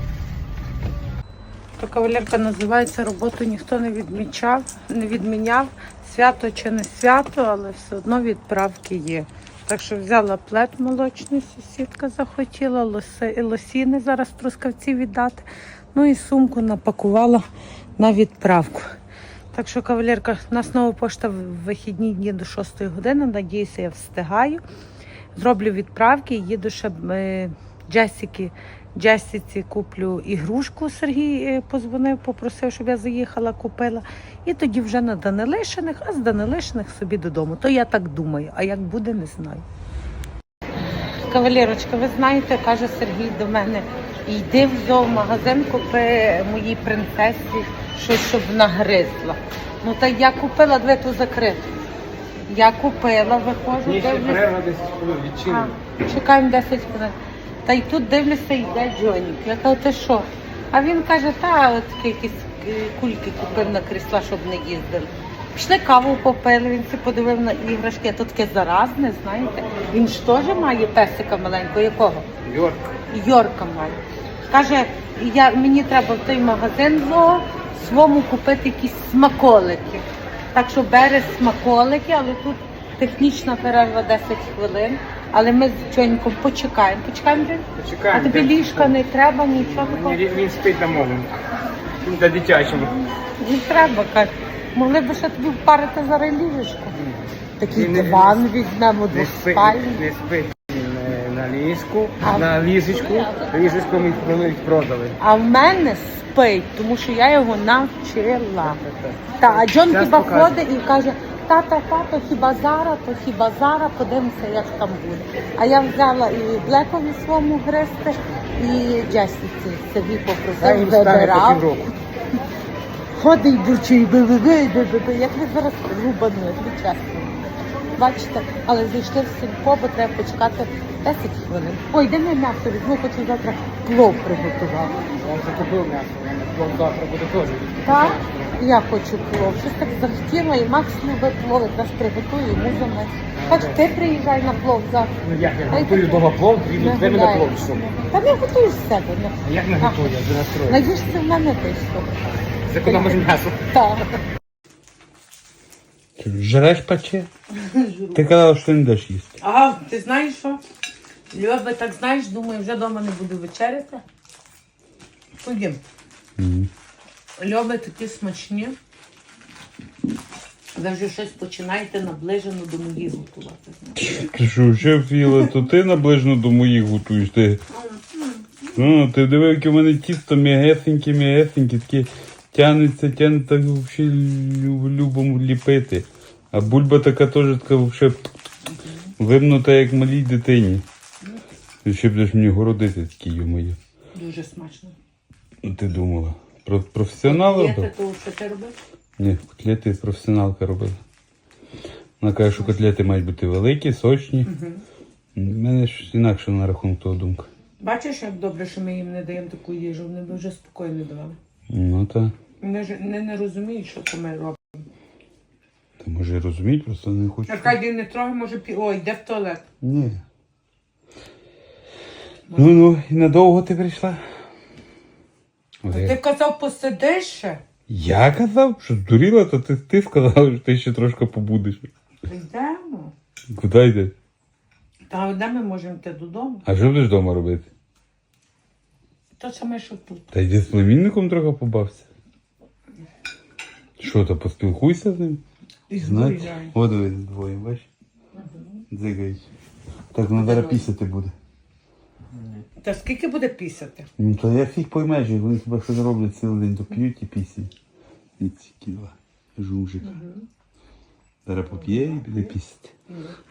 То кавалерка називається роботу ніхто не відмічав, не відміняв. Свято чи не свято, але все одно відправки є. Так що взяла плед молочний, сусідка захотіла, лоси, лосіни зараз трускавці віддати. Ну і сумку напакувала на відправку. Так що, кавалерка, у нас нова пошта в вихідні дні до 6 години. Надіюся, я встигаю. Зроблю відправки, їду ще Джесіки. Джесіці куплю ігрушку. Сергій е, позвонив, попросив, щоб я заїхала, купила. І тоді вже на Данилишиних, а з Данилишиних собі додому. То я так думаю, а як буде, не знаю. Кавалерочка, ви знаєте, каже Сергій до мене, йди в зоомагазин, купи моїй принцесі щось, щоб нагризла. Ну та я купила дві ту закриту. Я купила, виходжу, дивлюся. А, чекаємо 10 хвилин. Та й тут дивлюся, йде Джонік. Я кажу, ти що? А він каже, та от такі якісь е, кульки купив на крісла, щоб не їздили. Пішли каву попили, він це подивив на іграшки, а то таке заразне, знаєте. Він ж теж має песика маленького, якого? Йорка. Йорка має. Каже, я, мені треба в той магазин злого своєму купити якісь смаколики. Так що бере смаколики, але тут технічна перерва 10 хвилин. Але ми з Чоньком почекаємо. Почекаємо вже? А тобі ліжка не треба, нічого такого. Він, він спить на мову. Він на дитячому. Не треба, каже. Могли б ще тобі впарити зараз ліжечко. Такий Він не- диван візьмемо Не спить, двоспальний. не спить він е, на ліжку, А. на ліжечку. Ліжечко ми ми продали. А в мене спить, тому що я його навчила. Та, а Джон хіба ходить і каже, тата, тато, хіба зараз, то хіба зараз, подивимося, як там буде. А я взяла і Блекові своєму гристи, і Джесіці собі попросив, вибирав. Ходить бурчить, би-би-би, би-би-би. Як ви зараз рубанули, чесно. Бачите, але зайшли в сільпо, бо треба почекати 10 хвилин. Ой, де м'ясо візьму, хочу завтра плов приготувати. Я вже купив м'ясо, у мене плов завтра буде теж. Так? Я хочу плов. Щось так захотіла, і Макс любить плов, якраз приготую йому за мене. Так що ти приїжджай на плов завтра. Ну як я Та й готую вдома плов, він Не з ними на гуляй. плов що? Та не готуй з себе. ну. А Як не готую, я вже настрою. Наїжся в мене що. Зекономиш м'ясо. Так. Жреш паче? Ти казала, що не даш їсти. А, ти знаєш що? Льоби, так знаєш, думаю, вже вдома не буду вечеряти. Ходім. Льоби такі смачні. Ви вже щось починаєте наближено до моїх готувати. Ти що, ще віла, то ти наближено до моїх готуєш. Ти, ну, ти диви, яке в мене тісто м'ягесеньке, м'ягесеньке, таке тянеться, тянеться, так взагалі люб- любимо ліпити. А бульба така теж така взагалі вимнута, як малій дитині. Ти ще будеш мені городити такі, йо-моє. Дуже смачно. Ну, Ти думала. Про професіонал робив? такого, що ти робиш? Ні, котлети професіоналка робила. Вона каже, що котлети мають бути великі, сочні. У мене ж інакше на рахунок того думка. Бачиш, як добре, що ми їм не даємо таку їжу, вони б вже спокійно давали. Ну так. Вони ж не, не розуміють, що це ми робимо. Ти може розуміти, просто не хочу. Аркадій не трохи може пі. Ой, йде в туалет. Ні. Ну ну, і надовго ти прийшла? От Ти казав, посидиш ще? Я казав, що здуріла, то ти, ти сказав, що ти ще трошки побудеш. Йдемо. Куди йдеш? Та де ми можемо йти додому? А що будеш вдома робити? То саме, що тут. Та йди з племінником трохи побався. Що, то поспілкуйся з ним? І згоряй. от ви двоє, бачиш? Дзигають. Так, ну зараз пісяти буде. Та скільки буде пісяти? Ну то я фіг поймеш, як вони хіба щось роблять цілий день, то п'ють і пісять. І ці кіла. Жужик. Зараз поп'є і піде пісяти.